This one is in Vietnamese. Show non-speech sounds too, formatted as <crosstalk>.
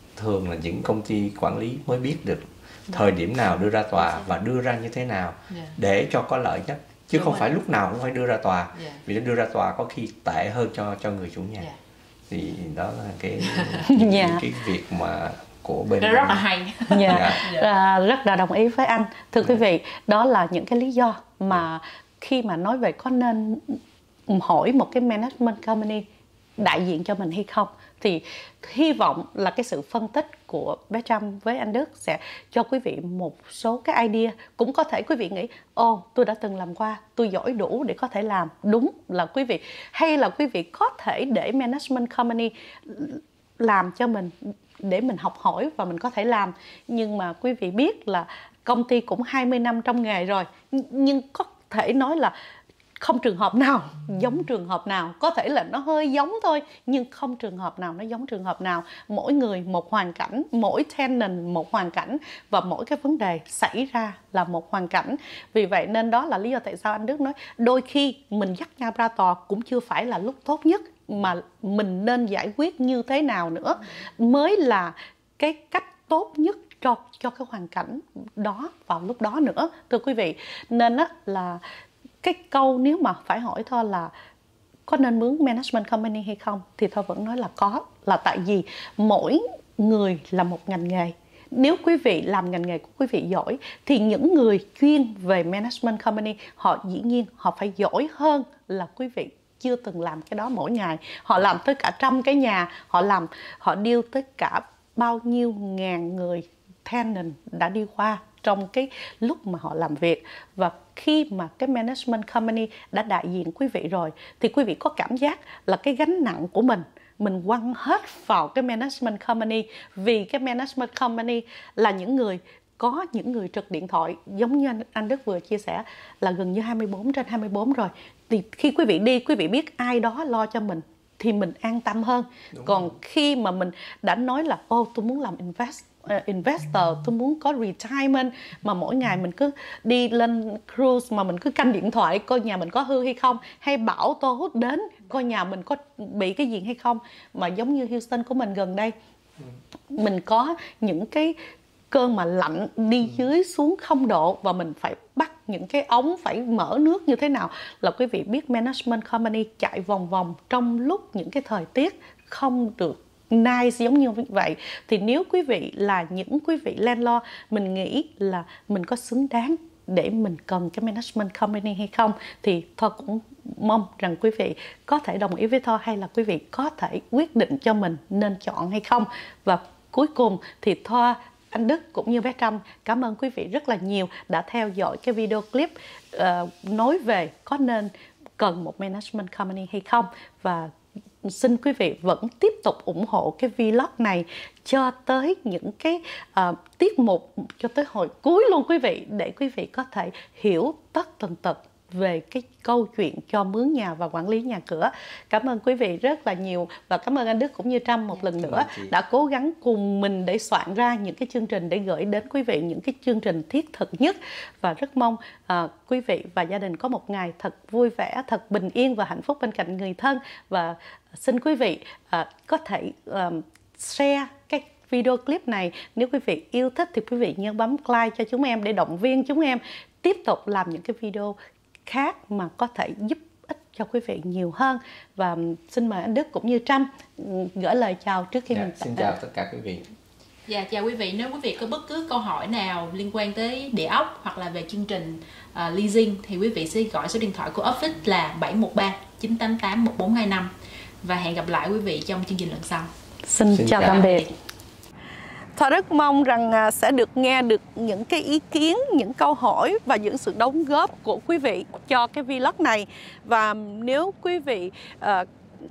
thường là những công ty quản lý mới biết được thời điểm nào đưa ra tòa và đưa ra như thế nào dạ. để cho có lợi nhất. Chứ Đúng không rồi. phải lúc nào cũng phải đưa ra tòa. Dạ. Vì nó đưa ra tòa có khi tệ hơn cho cho người chủ nhà. Dạ. Thì đó là cái <laughs> Dạ. cái việc mà của bên rất là hay. <laughs> Dạ. Dạ. À, rất là đồng ý với anh. Thưa quý vị đó là những cái lý do mà khi mà nói về có nên hỏi một cái management company đại diện cho mình hay không thì hy vọng là cái sự phân tích của bé Trâm với anh Đức sẽ cho quý vị một số cái idea. Cũng có thể quý vị nghĩ ô tôi đã từng làm qua tôi giỏi đủ để có thể làm. Đúng là quý vị. Hay là quý vị có thể để management company làm cho mình để mình học hỏi và mình có thể làm. Nhưng mà quý vị biết là công ty cũng 20 năm trong nghề rồi. Nh- nhưng có thể nói là không trường hợp nào giống trường hợp nào. Có thể là nó hơi giống thôi nhưng không trường hợp nào nó giống trường hợp nào. Mỗi người một hoàn cảnh mỗi tenant một hoàn cảnh và mỗi cái vấn đề xảy ra là một hoàn cảnh. Vì vậy nên đó là lý do tại sao anh Đức nói đôi khi mình dắt nhau ra tòa cũng chưa phải là lúc tốt nhất mà mình nên giải quyết như thế nào nữa mới là cái cách tốt nhất cho cho cái hoàn cảnh đó, vào lúc đó nữa. Thưa quý vị, nên á là cái câu nếu mà phải hỏi thôi là có nên mướn management company hay không thì thôi vẫn nói là có. Là tại vì mỗi người là một ngành nghề. Nếu quý vị làm ngành nghề của quý vị giỏi thì những người chuyên về management company họ dĩ nhiên họ phải giỏi hơn là quý vị chưa từng làm cái đó mỗi ngày. Họ làm tới cả trăm cái nhà, họ làm, họ điêu tới cả bao nhiêu ngàn người tenant đã đi qua trong cái lúc mà họ làm việc. Và khi mà cái management company đã đại diện quý vị rồi, thì quý vị có cảm giác là cái gánh nặng của mình mình quăng hết vào cái management company. Vì cái management company là những người có những người trực điện thoại giống như anh, anh Đức vừa chia sẻ là gần như 24 trên 24 rồi. Thì khi quý vị đi quý vị biết ai đó lo cho mình thì mình an tâm hơn. Đúng còn rồi. khi mà mình đã nói là ô tôi muốn làm invest uh, investor tôi muốn có retirement mà mỗi ngày mình cứ đi lên cruise mà mình cứ canh điện thoại coi nhà mình có hư hay không hay tô hút đến coi nhà mình có bị cái gì hay không. Mà giống như Houston của mình gần đây mình có những cái cơn mà lạnh đi dưới xuống không độ và mình phải bắt những cái ống phải mở nước như thế nào là quý vị biết management company chạy vòng vòng trong lúc những cái thời tiết không được nice giống như vậy. Thì nếu quý vị là những quý vị landlord mình nghĩ là mình có xứng đáng để mình cần cái management company hay không thì thôi cũng mong rằng quý vị có thể đồng ý với Thoa hay là quý vị có thể quyết định cho mình nên chọn hay không. Và cuối cùng thì Thoa anh Đức cũng như bé Trâm. Cảm ơn quý vị rất là nhiều đã theo dõi cái video clip uh, nói về có nên cần một management company hay không. Và xin quý vị vẫn tiếp tục ủng hộ cái vlog này cho tới những cái uh, tiết mục cho tới hồi cuối luôn quý vị để quý vị có thể hiểu tất tần tật về cái câu chuyện cho mướn nhà và quản lý nhà cửa. Cảm ơn quý vị rất là nhiều và cảm ơn anh Đức cũng như Trâm một lần nữa đã cố gắng cùng mình để soạn ra những cái chương trình để gửi đến quý vị những cái chương trình thiết thực nhất. Và rất mong uh, quý vị và gia đình có một ngày thật vui vẻ, thật bình yên và hạnh phúc bên cạnh người thân. Và xin quý vị uh, có thể uh, share cái video clip này. Nếu quý vị yêu thích thì quý vị nhớ bấm like cho chúng em để động viên chúng em tiếp tục làm những cái video khác mà có thể giúp ích cho quý vị nhiều hơn. Và xin mời anh Đức cũng như Trâm ừ, gửi lời chào trước khi dạ, mình xin chào tất cả quý vị. Dạ chào quý vị, nếu quý vị có bất cứ câu hỏi nào liên quan tới địa ốc hoặc là về chương trình uh, leasing thì quý vị sẽ gọi số điện thoại của office là 713 988 1425 và hẹn gặp lại quý vị trong chương trình lần sau. Xin, Xin chào, chào. tạm biệt. Thoa rất mong rằng à, sẽ được nghe được những cái ý kiến, những câu hỏi và những sự đóng góp của quý vị cho cái vlog này. Và nếu quý vị uh,